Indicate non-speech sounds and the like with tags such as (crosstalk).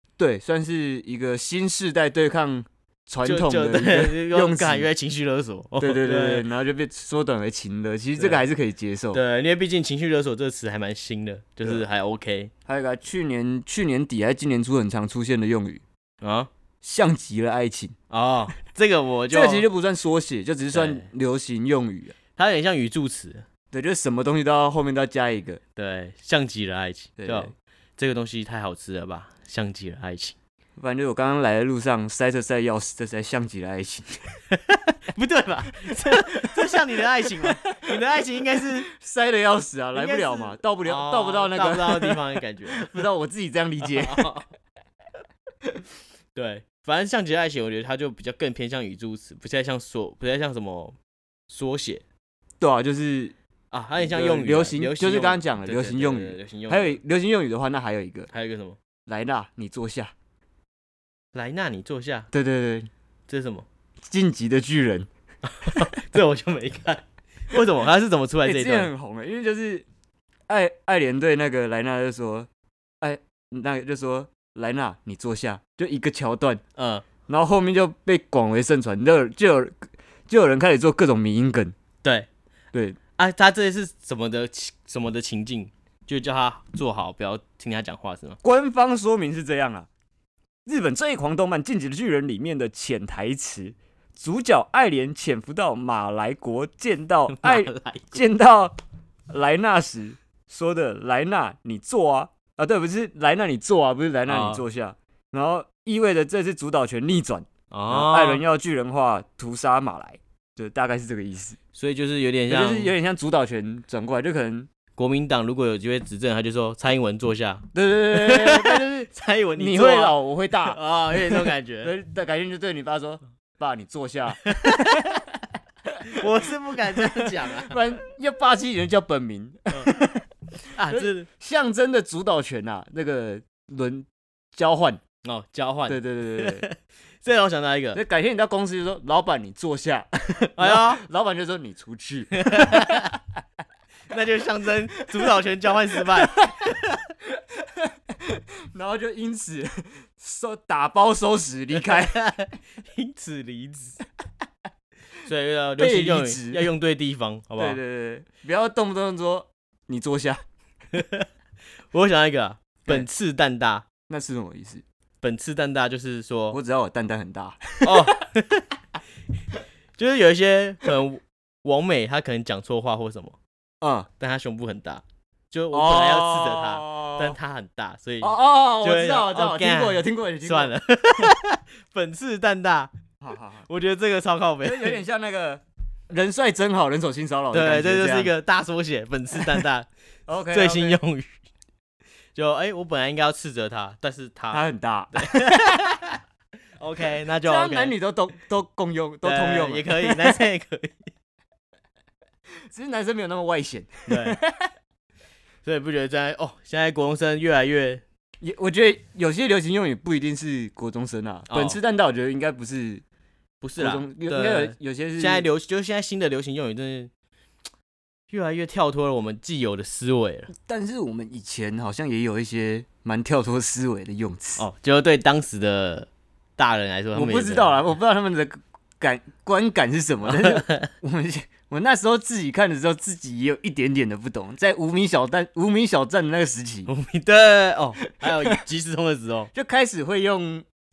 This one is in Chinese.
对，算是一个新时代对抗传就统就的一个。对，用词感觉情绪勒索。(laughs) 哦对对对对，然后就被缩短为情勒，其实这个对还是可以接受。对，因为毕竟情绪勒索这个词还蛮新的，就是还 OK 还有一个去年去年底还是今年初很常出现的用语，啊。像极了爱情。哦，这个我就这个其实就不算缩写，就只是算对流行用语、啊。它有点像语助词，对，就是什么东西都要后面都要加一个。对，像极了爱情，对吧对这个东西太好吃了吧，像极了爱 (laughs) 情，不然就是我刚刚来的路上塞车塞钥匙，这才像极了爱情。不对吧？这这像你的 (laughs) 爱情吗？你的爱情应该是塞的要死啊，来应不该了是嘛，到不了，哦到不到那到哦不个，到的地方的 (laughs) 感觉。不知道我自己这样理解。对，反正像极了爱情，我觉得它就比较更偏向语助词，不太像缩，不太像什么缩写 (laughs) 对啊，就是啊，它很像用语嗯啊，流行流行就是用语刚刚讲的对流对行对用对语对流行用语，还有流行用语的话，那还有一个还有一个什么？来啦，你坐下。莱纳，你坐下，对对对，这是什么？晋级的巨人， (laughs) 这我就没看，为什么？它是怎么出来欸这一之前段？很红诶、因为就是爱爱莲对那个莱纳就说，爱那个就说莱纳你坐下，就一个桥段。嗯。然后后面就被广为盛传，就有就有就有人开始做各种迷因梗。对对，啊，他这是什么的情什么的情境，就叫他做好，不要听他讲话，是吗？官方说明是这样啊。日本最狂动漫《进击的巨人》里面的潜台词，主角爱莲潜伏到马来国，见到爱 (laughs) 来见到莱纳时说的“莱纳，你坐啊”，啊，对，不是莱纳你坐啊，不是莱纳哦你坐下。然后意味着这次主导权逆转，然后哦，艾伦要巨人化屠杀马来，对，大概是这个意思。所以就是有点也就像是有点像主导权转过来，就可能国民党如果有机会执政，他就说蔡英文坐下， (laughs) 对对对对对，哎就是蔡英文你坐啊会老我会大，啊，有点这种感觉。对，改天就对你爸说，爸你坐下，我是不敢这样 (laughs) 讲啊不然要霸气一点就叫本名，啊，这象征的主导权啊，那个轮交换，哦交换对对对对对，这让我想到一个，那改天你到公司就说，老板你坐下，哎呀，老板就说你出去，那就象征主导权交换失败。然后就因此收打包收拾离开。 (laughs) 因此离职。所以要流行用被离职语要用对地方，好不好？对对对，对不要动不动说你坐下，我想到一个啊，对本次蛋大，那是什么意思？本次蛋大就是说，我只要我蛋蛋很大，哦， (laughs) 就是有一些可能王美她可能讲错话或什么，嗯，但她胸部很大，就我本来要斥责她，但哦她很大，所以哦哦，我就会知道，我知道，哦我听过，干有听过，有听过。 (laughs) 算，了。 (laughs) 本次蛋大，好好好，我觉得这个超靠就北，有点像那个 (laughs) 人帅真好，人手性骚扰的对，感觉样。这就是一个大缩写，本次 (laughs) 蛋大 OK 最新用语。 (laughs) 就哎、我本来应该要斥责她，但是她他很 (laughs) 大， OK，那就这样 OK，男女都都都共用，都对通用，也可以，男生也可 (laughs) 以。只是男生没有那么外显。对，所以不觉得现在哦，现在国中生越来越也我觉得有些流行用语不一定是国中生啊，哦本次蛋大我觉得应该不是不是国啦，中，应对该有有些是现在流就是现在新的流行用语，真是越来越跳脱了我们既有的思维 (laughs) 了。但是我们以前好像也有一些蛮跳脱思维的用 (laughs) 词，哦，就对当时的大人来说，他我们不也知是道啦，我不知道他们的感观感是什么，但是 (laughs) 我们我那时候自己看的时候，自己也有一点点的不懂，在无名小站无名小站的那个时期我，们 (laughs) 对哦，还有即时通的时 (laughs) 候，就开始会用